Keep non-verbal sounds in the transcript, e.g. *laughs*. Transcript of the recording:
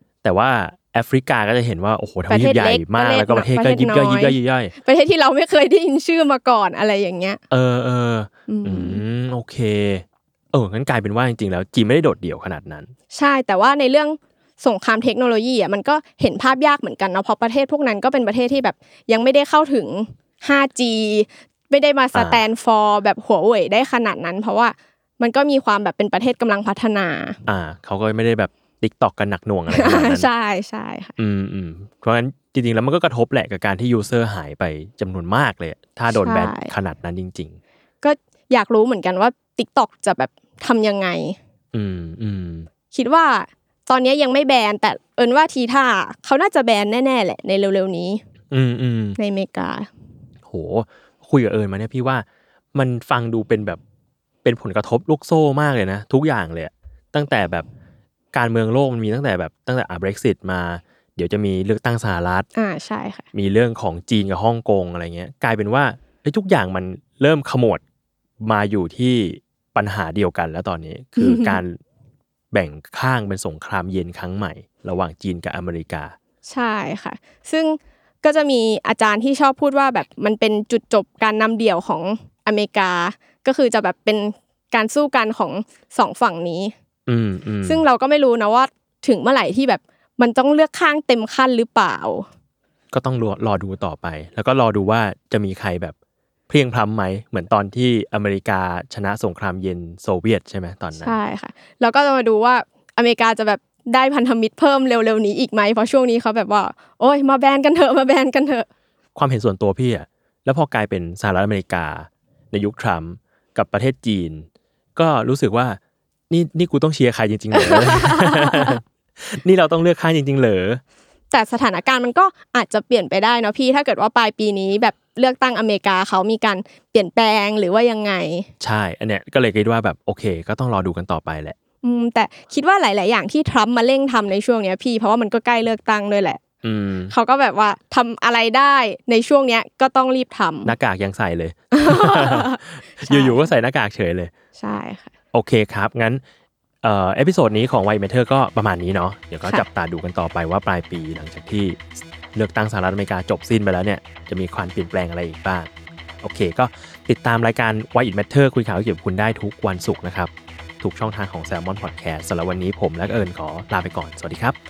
แต่ว่าแอฟริกาก็จะเห็นว่าโอ้โหทวีปใหญ่มาก ประเทศเล็ก แล้วก็ประเทศ ป ก็ ระเท ยิ ศ บ น้อย ย่อยยิบย่อยยิบย่อย ประเทศที่เราไม่เคยได้ยินชื่อมาก่อนอะไรอย่างเงี้ย เออเออ อืม อืมโอเค เอองั้นกลายเป็นว่าจริงๆแล้วจีนไม่ได้โดดเดี่ยวขนาดนั้น ใช่แต่ว่าในเรื่องสงครามเทคโนโลยีอ่ะมันก็เห็นภาพยากเหมือนกันเนาะเพราะประเทศพวกนั้นก็เป็นประเทศที่แบบยังไม่ได้เข้าถึง 5G ไม่ได้มาส อ่า แตนฟอร์แบบหัวเว่ยได้ขนาดนั้น เพราะว่ามันก็มีความแบบเป็นประเทศกำลังพัฒนา อ่าเขาก็ไม่ได้แบบติ๊กตอกกันหนักหน่วงอะไรขนาดนั้น ใช่ใช่ค่ะ อืมอืมเพราะงั้นจริงๆแล้วมันก็กระทบแหละกับการที่ยูเซอร์หายไปจำนวนมากเลยอะถ้าโดน ใช่ แบนขนาดนั้นจริง ก็อยากรู้เหมือนกันว่า TikTok จะแบบทำยังไง ๆ อืมอืม คิดว่าตอนนี้ยังไม่แบนแต่เอินว่าทีท่าเขาน่าจะแบนแน่ๆแหละในเร็วๆนี้ อืมอืม ในอเมริกา โห คุยกับเอิญมาเนี่ยพี่ว่ามันฟังดูเป็นแบบเป็นผลกระทบลูกโซ่มากเลยนะ ทุกอย่างเลยอะตั้งแต่แบบการเมืองโลกมันมีตั้งแต่แบบตั้งแต่อ่ะ Brexit มา เดี๋ยวจะมีเลือกตั้งสหรัฐ อ่าใช่ค่ะ มีเรื่องของจีนกับฮ่องกงอะไรเงี้ย กลายเป็นว่าเอ้ยทุกอย่างมันเริ่มขมวดมาอยู่ที่ปัญหาเดียวกันแล้วตอน *laughs* นี้ คือ การแบ่งข้างเป็นสงครามเย็นครั้งใหม่ ระหว่างจีนกับอเมริกา ใช่ค่ะ ซึ่งก็จะมีอาจารย์ที่ชอบพูดว่าแบบมันเป็นจุดจบการนำเดี่ยวของอเมริกา ก็คือจะแบบเป็นการสู้กันของสองฝั่งนี้ อืมอืม ซึ่งเราก็ไม่รู้นะว่าถึงเมื่อไหร่ที่แบบมันต้องเลือกข้างเต็มขั้นหรือเปล่า ก็ต้องรอรอดูต่อไป แล้วก็รอดูว่าจะมีใครแบบเพลียงพล้ำไหม เหมือนตอนที่อเมริกาชนะสงครามเย็นโซเวียตใช่ไหมตอนนั้น ใช่ค่ะ แล้วก็จะมาดูว่าอเมริกาจะแบบได้พันธมิตรเพิ่มเร็วๆนี้อีกไหมเพราะช่วงนี้เขาแบบว่า โอ้ยมาแบนกันเถอะมาแบนกันเถอะ ความเห็นส่วนตัวพี่อะแล้วพอกลายเป็นสหรัฐอเมริกา ในยุคทรัมป์กับประเทศจีน ก็รู้สึกว่านี่นี่กูต้องเชียร์ใครจริงๆเหรอ *laughs* นี่เราต้องเลือกข้างจริงๆเหรอ แต่สถานการณ์มันก็อาจจะเปลี่ยนไปได้เนาะพี่ถ้าเกิดว่าปลายปีนี้แบบเลือกตั้งอเมริกาเขามีการเปลี่ยนแปลงหรือว่ายังไง ใช่ อันเนี้ยก็เลยคิดว่าแบบโอเค ก็ต้องรอดูกันต่อไปแหละ อืมแต่คิดว่าหลาย ๆ อย่างที่ทรัมป์มาเร่งทำในช่วงเนี้ยพี่เพราะว่ามันก็ใกล้เลือกตั้งด้วยแหละ อืม เขาก็แบบว่าทำอะไรได้ในช่วงเนี้ยก็ต้องรีบทำ หน้ากากยังใส่เลย ใช่ *laughs* อยู่ๆก็ใส่หน้ากากเฉยเลย *laughs* ใช่ค่ะ โอเคครับ งั้นเอ่อเอพิโซดนี้ของไวเมเทอร์ก็ประมาณนี้เนาะเดี๋ยวก็ ค่ะ จับตาดูกันต่อไปว่าปลายปีหลังจากที่เลือกตั้งสหรัฐอเมริกาจบสิ้นไปแล้วเนี่ย จะมีความเปลี่ยนแปลงอะไรอีกบ้าง โอเค ก็ติดตามรายการ Why It Matter คุยข่าวเกี่ยวกับคุณได้ทุกวันศุกร์นะครับ ทุกช่องทางของ Salmon Podcast สำหรับวันนี้ผมและเอิญขอลาไปก่อน สวัสดีครับ